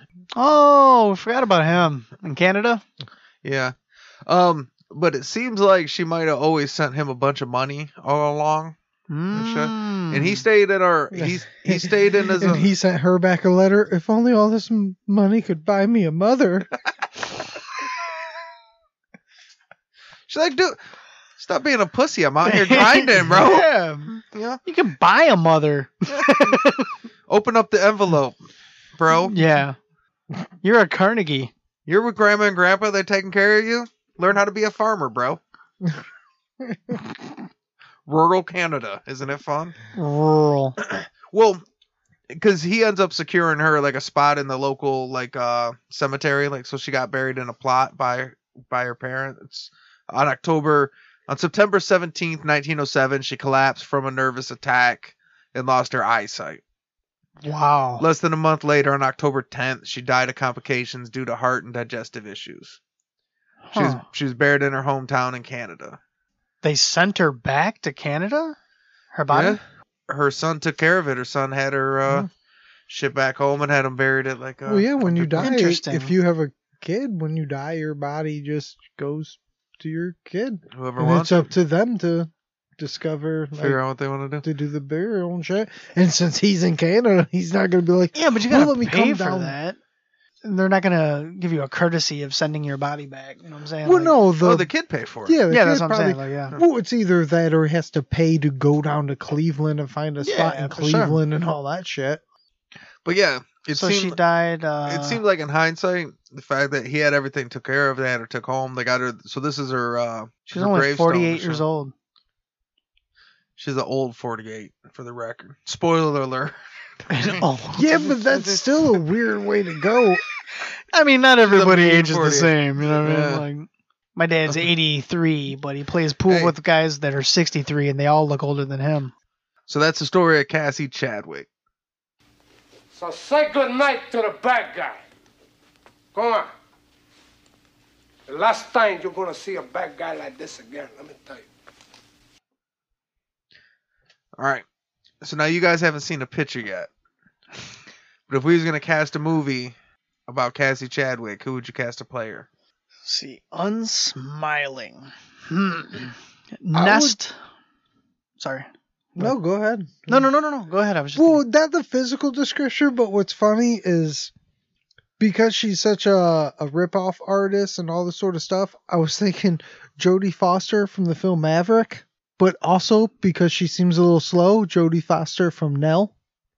Oh, we forgot about him in Canada. Yeah. Um, but it seems like she might have always sent him a bunch of money all along. Hmm. and he stayed in our he he stayed in his Hmm. and he sent her back a letter. If only all this m- money could buy me a mother. she's like dude stop being a pussy i'm out here grinding bro Yeah. Yeah. You can buy a mother. open up the envelope bro Yeah. You're a Carnegie. you're with grandma and grandpa they're taking care of you learn how to be a farmer bro rural canada isn't it fun Rural. Well, because he ends up securing her like a spot in the local like uh cemetery, like so she got buried in a plot by by her parents on October on September seventeenth, nineteen oh seven. She collapsed from a nervous attack and lost her eyesight. Wow. Less than a month later, on October tenth, she died of complications due to heart and digestive issues. She was Huh. she was buried in her hometown in Canada. They sent her back to Canada? Her body? Yeah. Her son took care of it. Her son had her uh, shit back home and had him buried at like uh, a well, yeah, when you die, Interesting. if you have a kid, when you die, your body just goes to your kid. whoever And wants it's up to them to discover, like, figure out what they want to do. to do the burial and shit. And since he's in Canada, he's not going to be like, Yeah, but you "Well, gotta let me pay come for down." that. They're not gonna give you a courtesy of sending your body back. You know what I'm saying? Well, Like- no, the, oh, the kid paid for it. yeah, the Yeah, kid that's what I'm probably, saying. Like, uh-huh. yeah. Well, it's either that or he has to pay to go down to Cleveland and find a spot Yeah, in for sure. Cleveland and all that shit. But yeah, it so she seemed died. Uh, it seemed like in hindsight, the fact that he had everything took care of, they had her took home, they got her. So this is her. uh she's her only gravestone 48 and years shit. old. She's an old forty-eight for the record. Spoiler alert. oh, Yeah, but that's still a weird way to go. I mean, not everybody mean ages the 48. same. You know what Yeah. I mean? Like, my dad's 83, but he plays pool Hey. with guys that are 63, and they all look older than him. So that's the story of Cassie Chadwick. So say goodnight to the bad guy. Go on. The last time you're gonna see a bad guy like this again, let me tell you. All right. So now you guys haven't seen a picture yet, but if we was gonna cast a movie about Cassie Chadwick, who would you cast a player? Let's see, unsmiling. Hmm. Nest. Sorry. No, go ahead. No, no, no, no, no. Go ahead. I was just. Well, not the physical description, but what's funny is because she's such a, a rip-off artist and all this sort of stuff, I was thinking Jodie Foster from the film Maverick, but also because she seems a little slow, Jodie Foster from Nell.